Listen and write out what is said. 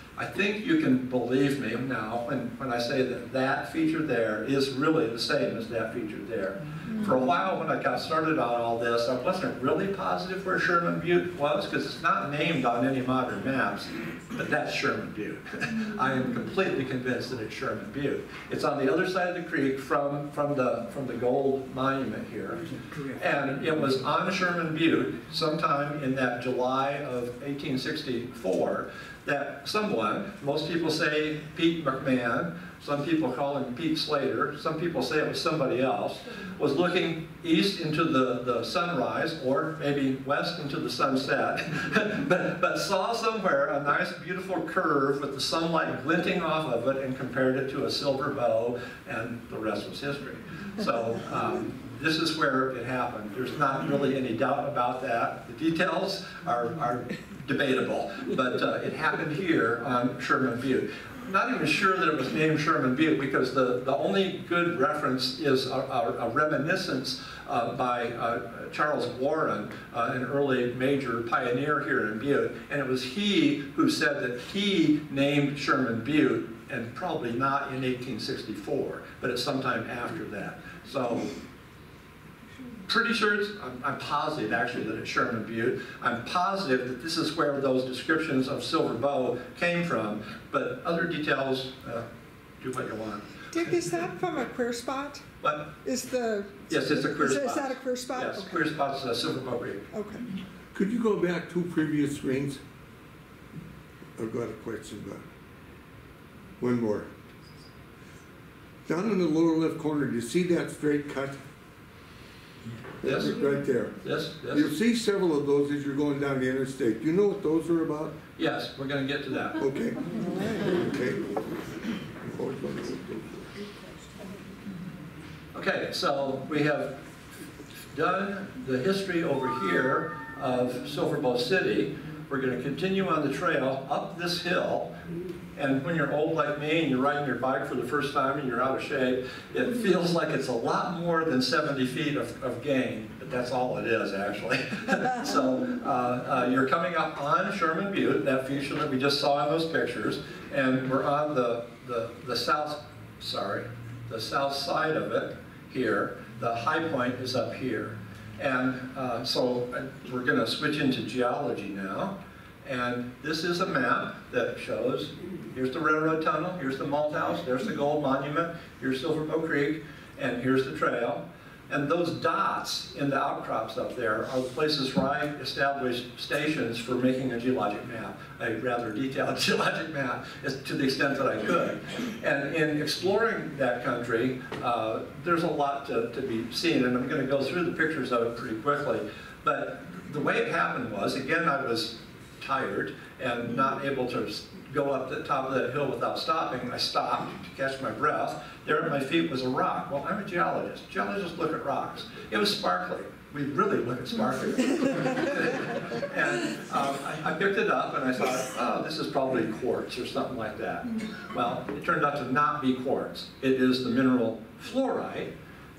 I think you can believe me now when, when I say that that feature there is really the same as that feature there. For a while when I got started on all this, I wasn't really positive where Sherman Butte was because it's not named on any modern maps, but that's Sherman Butte. I am completely convinced that it's Sherman Butte. It's on the other side of the creek from, from, the, from the gold monument here. And it was on Sherman Butte sometime in that July of 1864 that someone, most people say Pete McMahon, some people call him Pete Slater, some people say it was somebody else, was looking east into the, the sunrise or maybe west into the sunset, but, but saw somewhere a nice beautiful curve with the sunlight glinting off of it and compared it to a silver bow and the rest was history. So um, this is where it happened. There's not really any doubt about that. The details are, are debatable, but uh, it happened here on Sherman Butte. Not even sure that it was named Sherman Butte because the, the only good reference is a, a, a reminiscence uh, by uh, Charles Warren, uh, an early major pioneer here in Butte, and it was he who said that he named Sherman Butte and probably not in 1864, but at some time after that. So pretty sure it's, I'm, I'm positive actually that it's Sherman Butte. I'm positive that this is where those descriptions of Silver Bow came from, but other details, uh, do what you want. Dick, is that from a queer spot? But Is the? yes, it's a queer is- spot. Is that a queer spot? Yes, Okay. queer spot's uh, Silver Bow Creek. Okay. Could you go back two previous screens? I've got a question, but one more. Down in the lower left corner, do you see that straight cut? Yes. Right there. Yes, You'll see several of those as you're going down the interstate. Do you know what those are about? yes, we're gonna get to that. Okay. Okay. It's gonna go- Okay, so we have done the history over here of Silver Bow City. We're gonna continue on the trail up this hill. And when you're old like me and you're riding your bike for the first time and you're out of shape, it feels like it's a lot more than 70 feet of, of gain, but that's all it is actually. So uh, uh, you're coming up on Sherman Butte, that feature that we just saw in those pictures, and we're on the, the, the south, sorry, the south side of it here. The high point is up here. And uh, so uh, we're going to switch into geology now. And this is a map that shows, here's the railroad tunnel, here's the malt house, there's the gold monument, here's Silver Bow Creek, and here's the trail. And those dots in the outcrops up there are the places where I established stations for making a geologic map, a rather detailed geologic map, to the extent that I could. And in exploring that country, uh, there's a lot to, to be seen, and I'm going to go through the pictures of it pretty quickly. But the way it happened was, again, I was tired and not able to go up the top of that hill without stopping. I stopped to catch my breath. There at my feet was a rock. Well, I'm a geologist. Geologists look at rocks. It was sparkly. We really look at sparkly. and um, I, I picked it up and I thought, oh, this is probably quartz or something like that. Well, it turned out to not be quartz. It is the mineral fluorite.